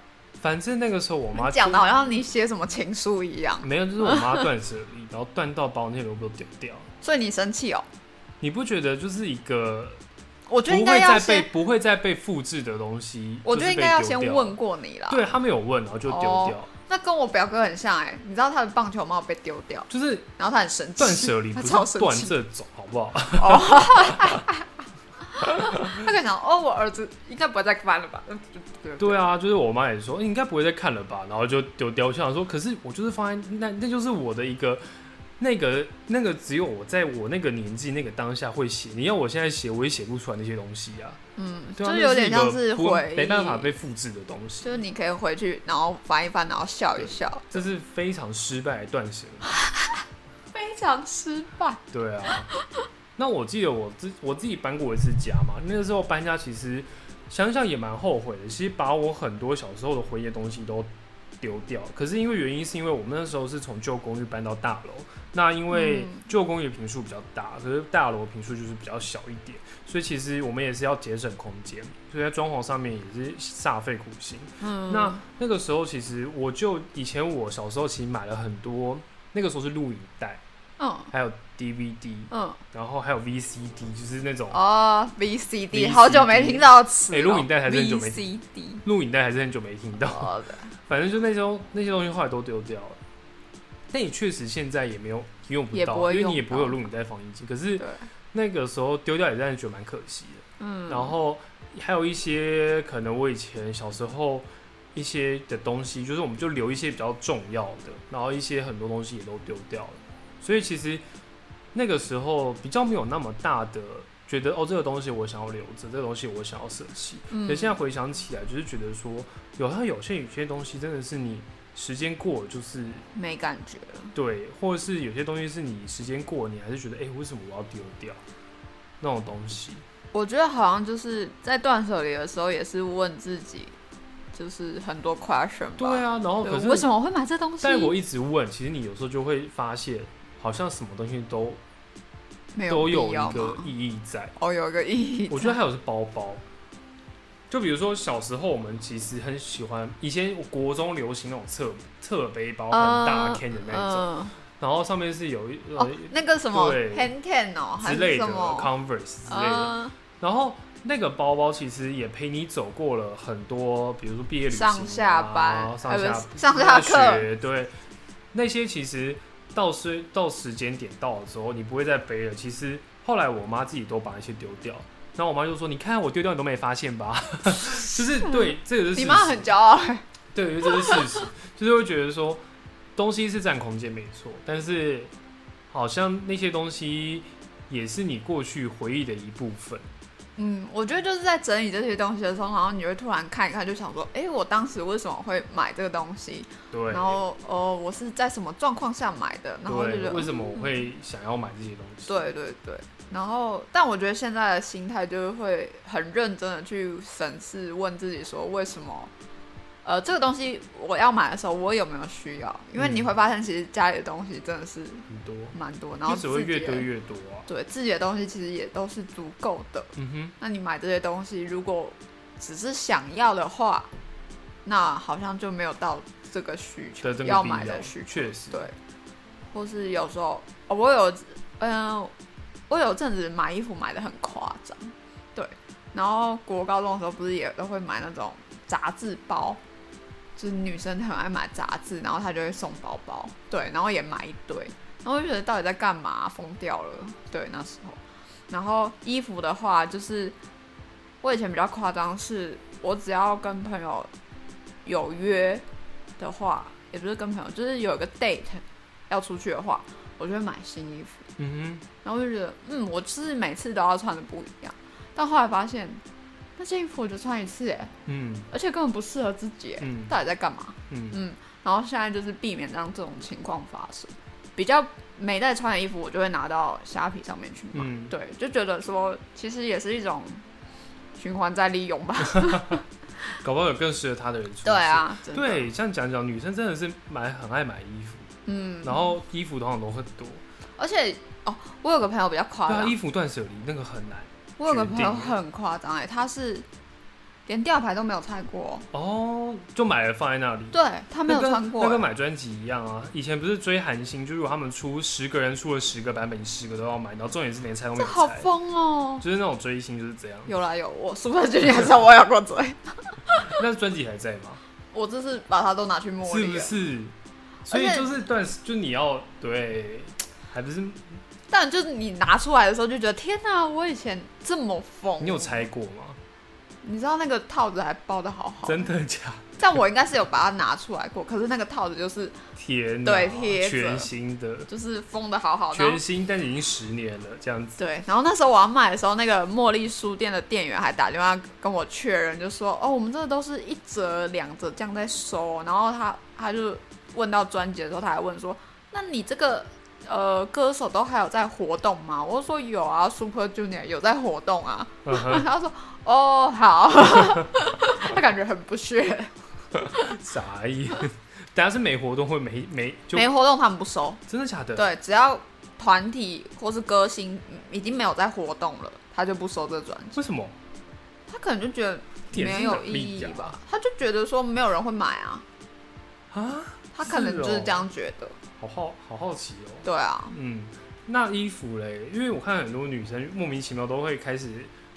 反正那个时候我妈你讲的好像你写什么情书一样，没有，就是我妈断舍离，然后断到把我那些萝卜都丢掉。所以你生气哦。你不觉得就是一个我觉得不应该会要再被先，不会再被复制的东西？我觉得应该要就是先被丢掉问哦过你啦。对，他没有问，然后就丢掉。那跟我表哥很像哎、你知道他的棒球帽被丢掉，就是然后他很生气，断舍离 他不超是生断气，这种，好不好？他可能想哦，我儿子应该不会再翻了吧？嗯对对对啊，就是我妈也说、欸你应该不会再看了吧，然后就丢掉。我想说，可是我就是放在那，那就是我的一个那个那个只有我在我那个年纪那个当下会写，你要我现在写我也写不出来那些东西啊，嗯，对就啊，是那有点一个像是不回忆，没办法被复制的东西就，是你可以回去，然后翻一翻，然后笑一笑，这是非常失败的断写了，非常失败。对啊。 那我记得我自我自己搬过一次家嘛，那个时候搬家其实想想也蛮后悔的，其实把我很多小时候的回忆的东西都丢掉。可是因为原因是因为我们那时候是从旧公寓搬到大楼，那因为嗯旧公寓平数比较大，可是大楼平数就是比较小一点，所以其实我们也是要节省空间，所以在装潢上面也是煞费苦心。嗯，那那个时候其实我就以前我小时候其实买了很多，那个时候是录影带，嗯还有 DVD，嗯然后还有 VCD，就是那种哦，VCD， VCD 好久没听到词了。哎录影带还真久没 VCD。录影带还是很久没听到。好的，反正就那些东那些东西后来都丢掉了。但你确实现在也没有用不也到，不会因为用你也不会有到录影带放映机。可是对，那个时候丢掉也让人觉得蛮可惜的。嗯，然后还有一些可能我以前小时候一些的东西，就是我们就留一些比较重要的，然后一些很多东西也都丢掉了。所以其实那个时候比较没有那么大的觉得哦，这个东西我想要留着，这个东西我想要舍弃。嗯可现在回想起来，就是觉得说，有它有些有些东西真的是你时间过了就是没感觉了。对，或者是有些东西是你时间过了，你还是觉得，哎、为什么我要丢掉那种东西？我觉得好像就是在断舍离的时候，也是问自己，就是很多 question 吧。对啊，然后对可是，为什么我会买这东西？但我一直问，其实你有时候就会发现，好像什么东西都没都有有必要一吗个？意义在。哦，有一个意义在。我觉得还有是包包，就比如说小时候我们其实很喜欢，以前国中流行那种侧侧背包，很大嗯 can 的那一种，嗯，然后上面是有一呃哦，那个什么对 Hand Ten 哦，还之是类的什么？ Converse 之类的。嗯，然后那个包包其实也陪你走过了很多，比如说毕业旅行、啊、上下班然后上呃不下是上下课学，对，那些其实到时到时间点到了之后，你不会再背了。其实后来我妈自己都把那些丢掉。然后我妈就说：“你看我丢掉，你都没发现吧？”就是 对，这个是事你实妈很骄傲。对，因为这是事实，就是会觉得说东西是占空间没错，但是好像那些东西也是你过去回忆的一部分。嗯，我觉得就是在整理这些东西的时候，然后你会突然看一看，就想说，哎、我当时为什么会买这个东西？对，然后哦，我是在什么状况下买的？然后就觉对，得为什么我会想要买这些东西？对对对。然后，但我觉得现在的心态就是会很认真的去审视，问自己说，为什么？呃，这个东西我要买的时候，我有没有需要？因为嗯你会发现，其实家里的东西真的是很多，蛮多，然后就只会自己越的堆越多啊。对自己的东西其实也都是足够的。嗯哼，那你买这些东西，如果只是想要的话，那好像就没有到这个需求的这个要必买要的需求，确实对，或是有时候、哦我有，嗯、我有阵子买衣服买的很夸张，对，然后国高中的时候不是也都会买那种杂志包。就是女生很爱买杂志，然后她就会送包包，对，然后也买一堆，然后我就觉得到底在干嘛、疯掉了，对，那时候。然后衣服的话，就是我以前比较夸张，是我只要跟朋友有约的话，也不是跟朋友，就是有一个 date 要出去的话，我就会买新衣服。嗯然后我就觉得，嗯，我就是每次都要穿的不一样。但后来发现，那件衣服我就穿一次，哎，哼，嗯而且根本不适合自己，哎嗯到底在干嘛？嗯，嗯，然后现在就是避免让这种情况发生。比较没在穿的衣服，我就会拿到虾皮上面去买。嗯对，就觉得说，其实也是一种循环再 利用吧。搞不好有更适合他的人出对现。啊，真的，对，像讲讲，女生真的是买很爱买衣服，嗯。然后衣服通常都很多。而且哦，我有个朋友比较夸对啊，张，衣服断舍离那个很难我有个朋决友定很夸张哎，他是连吊牌都没有拆过，哦，就买了放在那里。对他没有穿过那跟那欸、跟买专辑一样啊。以前不是追韩星，就如果他们出十个人出了十个版本，你十个都要买，然后重点是连拆都没这有好拆，疯哦！就是那种追星就是 这样。有啦有，我 Super Junior 上我有过嘴， 那专辑还在吗？我就是把它都拿去摸是理不了。是？所以而且就是断，就你要对，还不是但就是你拿出来的时候就觉得天哪、我以前这么疯。你有拆过吗？你知道那个套子还包的好好，真的假的？像我应该是有把它拿出来过，可是那个套子就是天哪，对贴着全新的，就是封的好好，然全后新，但已经十年了，这样子。对，然后那时候我要卖的时候，那个茉莉书店的店员还打电话跟我确认，就说哦，我们这个都是一折两折这样在收，哦然后他他就问到专辑的时候，他还问说，那你这个呃歌手都还有在活动吗？我就说有啊，Super Junior 有在活动啊，嗯哼， 他说哦好，他感觉很不屑，傻眼。 大家是没活动会没没就没活动他们不收。真的假的？对，只要团体或是歌星嗯已经没有在活动了，他就不收这专辑。为什么？他可能就觉得点没是哪有意里义呀吧，他就觉得说没有人会买啊，啊，他可能就是哦这样觉得。好好好好奇哦。对啊，嗯，那衣服嘞，因为我看很多女生莫名其妙都会开始